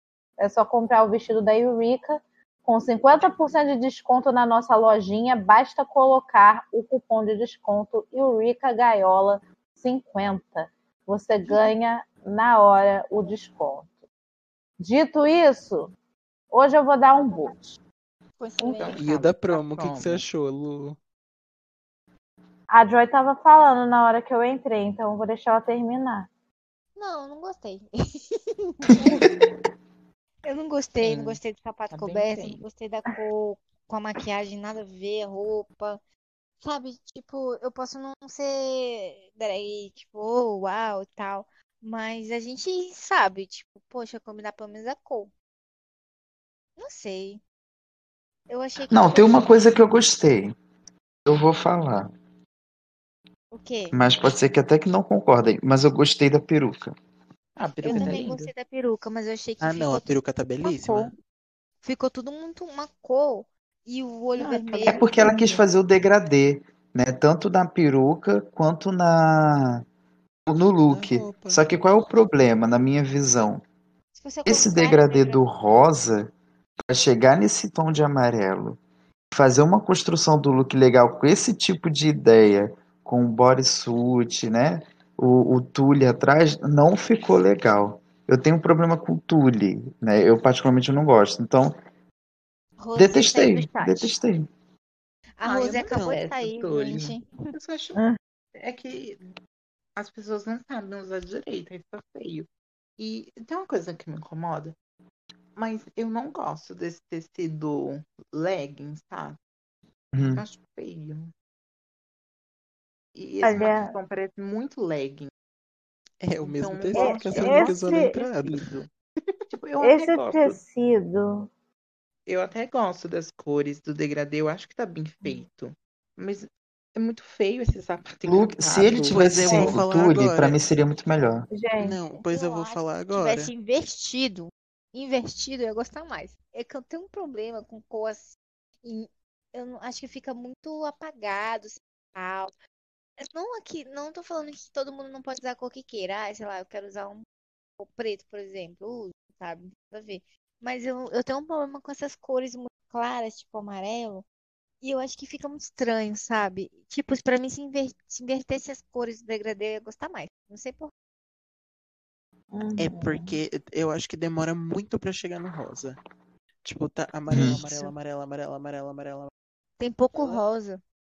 É só comprar o vestido da Eureka com 50% de desconto na nossa lojinha. Basta colocar o cupom de desconto Eureka Gaiola 50. você ganha na hora o desconto. Dito isso, hoje eu vou dar um boot. Coincidência. E o da tá promo, o que, que promo. você achou, Lu? A Joy tava falando na hora que eu entrei, então eu vou deixar ela terminar. Não, não gostei. eu não gostei, não Hum, gostei do sapato tá bem coberto, feio. não gostei da cor, com a maquiagem, nada a ver, roupa. Sabe, tipo, eu posso não ser drag, tipo, oh, uau e tal. Mas a gente sabe, tipo, poxa, combinar pelo menos a cor. Não sei. Eu achei que, Não, tipo tem uma assim, coisa que eu gostei. Eu vou falar. o quê? Mas pode ser que até que não concordem. Mas eu gostei da peruca. Ah, a Eu peruca tá também linda. gostei da peruca, mas eu achei que Ah, não, ficou a peruca tá uma belíssima. cor. Ficou tudo muito uma cor e o olho Ah, tá vermelho. É porque ela quis Sim. fazer o degradê, né? Tanto na peruca quanto na no look. Na roupa. Só que qual é o problema, na minha visão? Se fosse a cor Esse do mar, degradê lembra? do rosa, pra chegar nesse tom de amarelo, fazer uma construção do look legal com esse tipo de ideia, com o bodysuit, né? O, o tule atrás, não ficou legal. Eu tenho um problema com tule, né? Eu particularmente não gosto. Então, Rosé saiu do detestei, tá chat. detestei. Uhum. A Ah, eu Rosé não acabou de gosto, sair, Tolho. gente. Eu só acho. Ah. É que as pessoas não sabem usar direito, aí fica feio. E tem uma coisa que me incomoda, mas eu não gosto desse tecido leggings, tá? Hum. Eu acho feio. E esse Olha- macacão parece um muito legging. É o mesmo Então, tecido que gosto a esse- Samira usou na desse entrada. tecido. Tipo, eu até Esse gosto tecido. Eu até gosto das cores do degradê, eu acho que tá bem feito. Mas é muito feio esse sapato Look, encantado. se ele tivesse eu vou sido falar tule, pra agora. mim seria muito melhor. Gente, Não, pois eu vou acho falar que se agora. tivesse investido, investido, eu ia gostar mais. É que eu tenho um problema com cor assim. e Eu não- acho que fica muito apagado, assim, tal. Mas Não aqui, não tô falando que todo mundo não pode usar a cor que queira. Ah, sei lá, eu quero usar um cor preto, por exemplo. Uso, sabe? Não tem nada a ver. Mas eu, eu tenho um problema com essas cores muito claras, tipo amarelo. E eu acho que fica muito estranho, sabe? Tipo, pra mim, se, inver... se invertesse as cores do degradê, eu ia gostar mais. Não sei por É hum. porque eu acho que demora muito pra chegar no rosa. Tipo, tá amarelo, Isso. amarelo, amarelo, amarelo, amarelo, amarelo. Tem pouco Ela- rosa.